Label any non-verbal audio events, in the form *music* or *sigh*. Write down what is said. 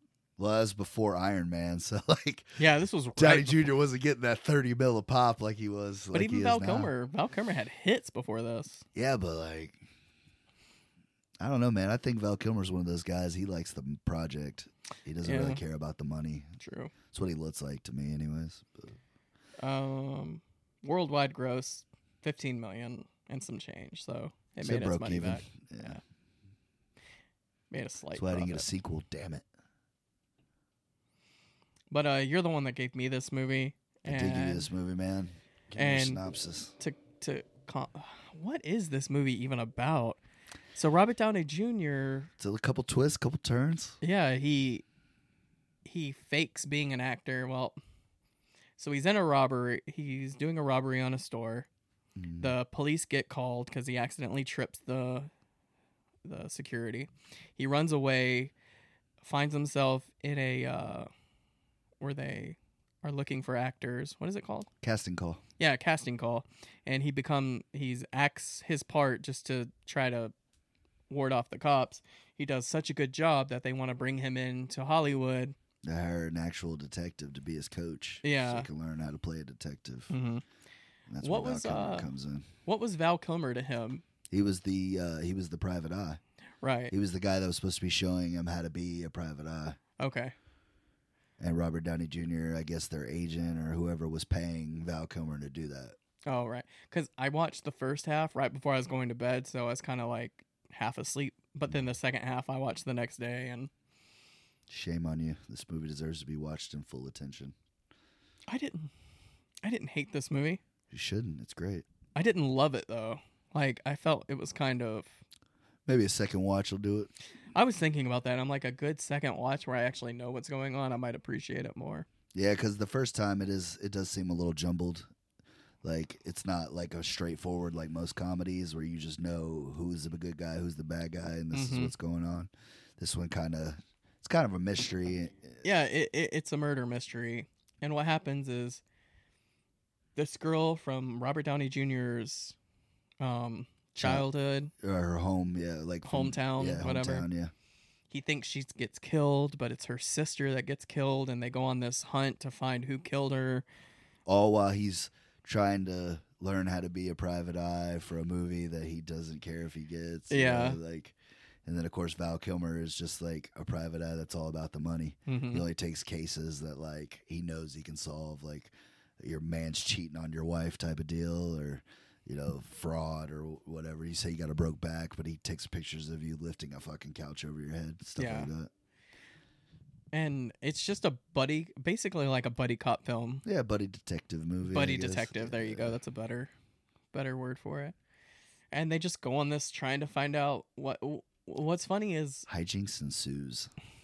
Well, that was before Iron Man, *laughs* so like Yeah, this was Downey right Jr. wasn't getting that thirty mil a pop like he was. But like he even is Val now. Kilmer, Val Kilmer had hits before this. Yeah, but like, I don't know, man. I think Val Kilmer's one of those guys. He likes the project. He doesn't Yeah. really care about the money. True. That's what he looks like to me, anyways. But Um, worldwide gross, fifteen million and some change. So it so made its money back. Yeah. Yeah, Made a slight That's why I didn't get a profit. sequel. Damn it! But uh, you're the one that gave me this movie. I And dig into this movie, man. Give me your and- synopsis. To to con- what is this movie even about? So Robert Downey Jr. So a couple twists, couple turns. Yeah, he he fakes being an actor. Well, so he's in a robbery. He's doing a robbery on a store. Mm. The police get called because he accidentally trips the the security. He runs away, finds himself in a uh, where they are looking for actors. What is it called? Casting call. Yeah, a casting call, and he become he's acts his part just to try to ward off the cops. He does such a good job that they want to bring him in to Hollywood. I hired an actual detective to be his coach. so Yeah. he can learn how to play a detective. Mm-hmm. And that's What where Val was, Kilmer uh, comes in. What was Val Kilmer to him? He was the uh, he was the private eye. Right. He was the guy that was supposed to be showing him how to be a private eye. Okay. And Robert Downey Jr., I guess their agent or whoever was paying Val Kilmer to do that. Oh, right. Because I watched the first half right before I was going to bed, so I was kind of like half asleep. But then the second half I watched the next day, and Shame on you. This movie deserves to be watched in full attention. I didn't. I didn't hate this movie. You shouldn't. It's great. I didn't love it though. Like I felt it was kind of Maybe a second watch will do it. I was thinking about that. I'm like a good second watch where I actually know what's going on. I might appreciate it more. Yeah, because the first time it is, it does seem a little jumbled. Like it's not like a straightforward like most comedies where you just know who's the good guy, who's the bad guy, and this Mhm. is what's going on. This one kind of, it's kind of a mystery. uh, Yeah, it, it, it's a murder mystery, and what happens is this girl from Robert Downey Jr.'s um, childhood. or her home, yeah, like from- Hometown, yeah, whatever. hometown, yeah. He thinks she gets killed, but it's her sister that gets killed, and they go on this hunt to find who killed her. All while he's trying to learn how to be a private eye for a movie that he doesn't care if he gets. you Yeah. know, like, and then of course Val Kilmer is just like a private eye that's all about the money. Mhm. He only takes cases that like he knows he can solve, like your man's cheating on your wife type of deal, or you know fraud or whatever. You say you got a broke back, but he takes pictures of you lifting a fucking couch over your head, stuff Yeah. like that. and it's just a buddy, basically like a buddy cop film, Yeah, buddy detective movie. I buddy guess. detective. There you Yeah. go. That's a better, better word for it. And they just go on this trying to find out what. What's funny is *laughs* hijinks ensues.